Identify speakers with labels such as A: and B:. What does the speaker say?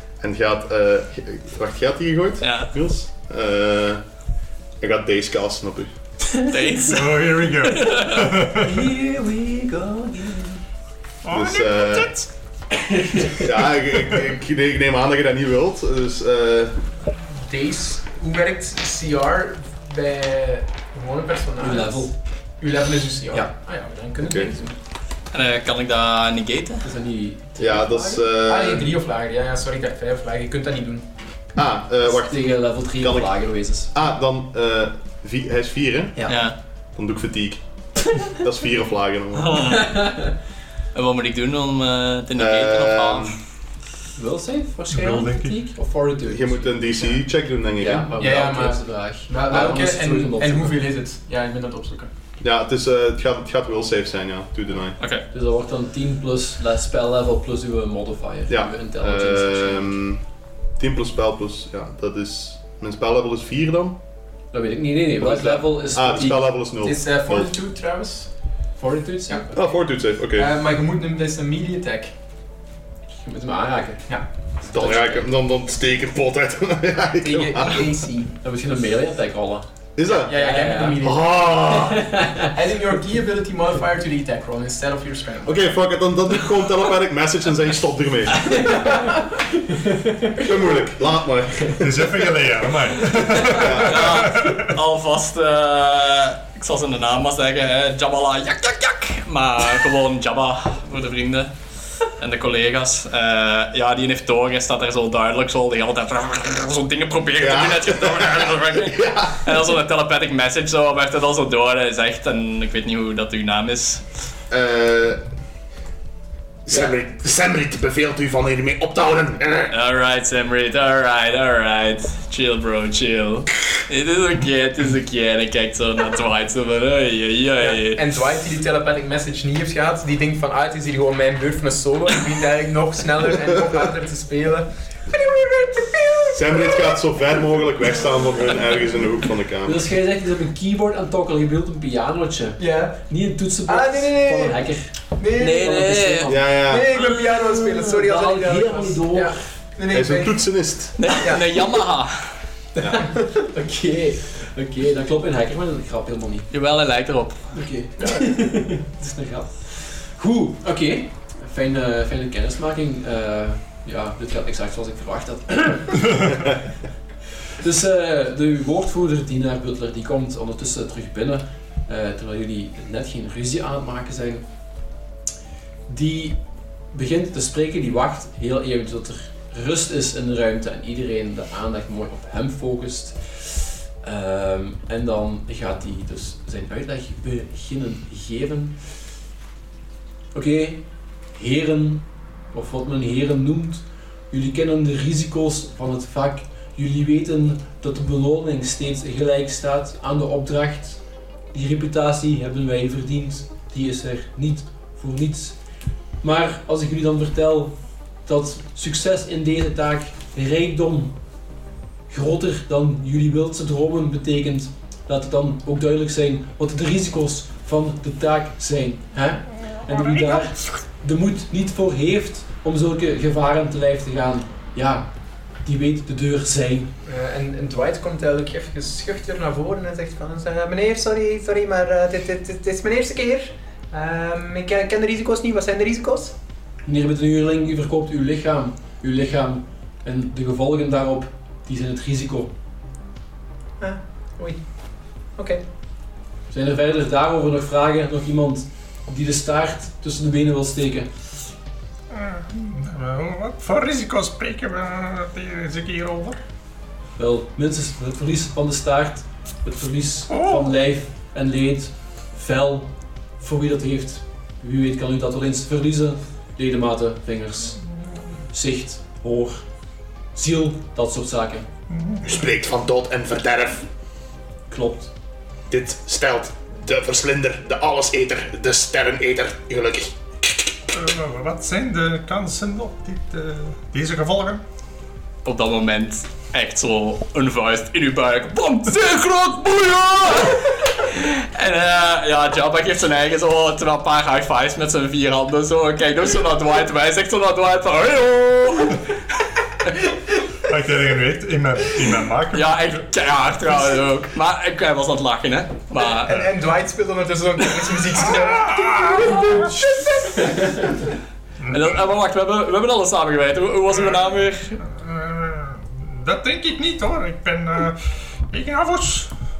A: En gaat. eh, ge- wacht, gaat die gegooid?
B: Ja,
A: Niels? Eh, hij gaat deze casten op u.
B: deze.
C: Oh, here we go.
D: Here we go again. Oh,
A: Dus, eh, ja, ik, ik, ik- nee, ik neem aan dat je dat niet wilt. Dus eh,
D: Deze, hoe werkt CR bij gewone personages?
E: Uw level.
D: Uw level is uw CR?
E: Ja.
D: Ah ja, dan kunnen we
A: Oké.
D: deze doen.
B: En eh, kan ik dat negaten?
E: Is dat niet...
A: ja, dat is. eh,
D: ah nee, drie of lager. Ja, ja sorry, ik dacht vijf of lager. Je kunt dat niet doen.
A: ah, eh, wacht.
E: Tegen level 3
A: Kan
E: of
A: ik-
E: lager wezens.
A: Ah, dan. eh, vi- hij is 4, hè?
E: Ja.
A: Dan doe ik fatigue. dat is 4 of lager. normaal.
B: Oh. en wat moet ik doen om eh, te negaten of
A: Ehm,
B: aan?
E: Will save waarschijnlijk?
C: Will, denk ik.
E: fatigue? Of fortitude?
A: Je moet een DC-check doen, denk ik.
E: Ja,
A: hè?
E: maar
D: Ja, ja,
E: welke
D: maar-
E: is de vraag?
D: Maar
E: Waarom
D: welke
E: is het terug
D: Ah, en,
E: in de
D: en
E: opzoek?
D: hoeveel is het? Ja, ik ben dat opzoeken.
A: Ja, het, is, eh, het, gaat, het gaat will save zijn, ja. To deny.
B: Oké.
E: Dus dat wordt dan 10 plus dat spellevel plus uw modifier.
A: Ja.
E: Uw intelligence. waarschijnlijk.
A: Ehm 10 plus spel plus, ja, dat is... Mijn spellevel is 4 dan?
E: dat weet ik niet. Nee, nee.
A: wat
E: Welk
A: is dat?
E: level is
A: Ah, het
E: fatigue?
A: spellevel is 0.
D: Het is eh,
A: Nul.
D: Fortitude trouwens.
E: Fortitude?
D: Ja.
E: Ja.
A: Ah, fortitude save, oké.
D: Eh, maar je moet hem, dat is een melee attack.
E: Je moet hem aanraken.
D: Ja.
A: dan raak ik hem, dan, dan steek ik pot uit. Ja, ik
D: Tegen
A: hem aan.
D: AC.
E: Dan moet je een melee attack rollen.
A: is dat?
D: E Ja, ja, jij hebt een melee attack.
A: Ah.
D: Adding your key ability modifier to the attack roll instead of your strength.
A: Oké, fuck it, dan, dan doe ik gewoon telepathic message en zeg stop ermee. Te moeilijk, laat maar.
C: Het is even geleden, hè, maar.
B: Alvast, eh, ik zal zijn naam maar zeggen, hè. Jabbala, jak, jak, jak. Maar gewoon Jabba voor de vrienden en de collega's. Eh, ja, die heeft door, hij staat daar zo duidelijk zo, die altijd zo'n dingen proberen
A: Ja.
B: te doen. uit je- En dan zo'n telepathic message, zo, maar heeft het al zo door, hij zegt, en ik weet niet hoe dat uw naam is.
A: Eh Samrit, Samrit beveelt u van hiermee op te houden. Eh.
B: Alright, Sam Reed, alright, alright. Chill, bro, chill. Het is oké, het is oké. En hij kijkt zo naar Dwight, zo van, oei, oei, oei.
D: En Dwight die die telepathic message niet heeft gehad, die denkt van ah, het is hier gewoon mijn beurt van een solo. Ik begin eigenlijk nog sneller en nog harder te spelen.
A: Samrit gaat zo ver mogelijk wegstaan van hun ergens in de hoek van de kamer.
E: Dus jij zegt, je hebt een keyboard aan het tokkelen. Je wilt een pianotje.
D: Ja.
E: Niet een toetsenbord
D: Ah, nee, nee, nee.
E: van een hacker.
D: Nee,
B: Nee, nee.
A: Ja, ja.
D: Nee, ik ben piano aan het spelen. Sorry als
E: Dat
D: ik
E: haal ik
D: duidelijk
E: helemaal
D: was.
E: niet door.
D: Ja. Nee, nee,
A: Hij
D: ik
A: is een
D: ben-
A: toetsenist.
B: Nee, een Yamaha.
E: Oké, oké. Dat klopt in hacker, maar dat grap helemaal niet.
B: Jawel, hij lijkt erop.
E: Oké. Het is een grap. Goed, oké. Fijne, fijne kennismaking. Eh, ja, dit gaat exact zoals ik verwacht had. dus eh, de woordvoerder, Dina Butler, die komt ondertussen terug binnen. eh, terwijl jullie net geen ruzie aan het maken zijn. Die begint te spreken, die wacht heel even tot er rust is in de ruimte en iedereen de aandacht mooi op hem focust. Ehm, en dan gaat hij dus zijn uitleg beginnen geven. Oké, heren, of wat men heren noemt, jullie kennen de risico's van het vak. Jullie weten dat de beloning steeds gelijk staat aan de opdracht. Die reputatie hebben wij verdiend, die is er niet voor niets. Maar als ik jullie dan vertel dat succes in deze taak rijkdom groter dan jullie wildste dromen betekent, laat het dan ook duidelijk zijn wat de risico's van de taak zijn. Hè? En wie daar de moed niet voor heeft om zulke gevaren te lijf te gaan, ja, die weet de deur zijn.
D: Eh, en, en Dwight komt eigenlijk even schuchter naar voren en zegt van, eh, meneer, sorry, sorry, maar eh, dit, dit, dit is mijn eerste keer. Ehm, ik ken, ken de risico's niet, wat zijn de risico's?
E: Meneer Bittenuurling, u verkoopt uw lichaam. Uw lichaam en de gevolgen daarop, die zijn het risico.
D: Ah, oei. Oké.
E: Zijn er verder daarover nog vragen? Nog iemand die de staart tussen de benen wil steken?
C: Eh, Wat voor risico's spreken we eh, deze keer over?
E: Wel, minstens het verlies van de staart, het verlies
C: Oh.
E: van lijf en leed, vel, voor wie dat heeft, Wie weet kan u dat wel eens verliezen. Ledematen, vingers, zicht, hoor, ziel, dat soort zaken.
A: U spreekt van dood en verderf.
E: Klopt.
A: Dit stelt de verslinder, de alleseter, de sterreneter gelukkig.
C: Eh, wat zijn de kansen op dit, eh, deze gevolgen?
B: Op dat moment echt zo een vuist in uw buik. Bam, zeer groot, boeien! En eh, ja, Jabba geeft zijn eigen zo terwijl een paar high fives met zijn vier handen zo. Kijk, dus zo naar Dwight, wij zegt zo naar Dwight van "Hey, ho!"
C: Ah, Ik heb weet in mijn, in mijn maken.
B: Ja, echt keihard trouwens ook. Maar ik hij was aan het lachen, hè. Maar
D: En, en Dwight speelde ondertussen ook iets muziek.
C: Eh,
B: En dan, eh, maar wacht, we hebben, we hebben alles samengewerkt. Hoe, hoe was uw naam weer?
C: Eh, dat denk ik niet hoor. Ik ben. eh, Ignavus.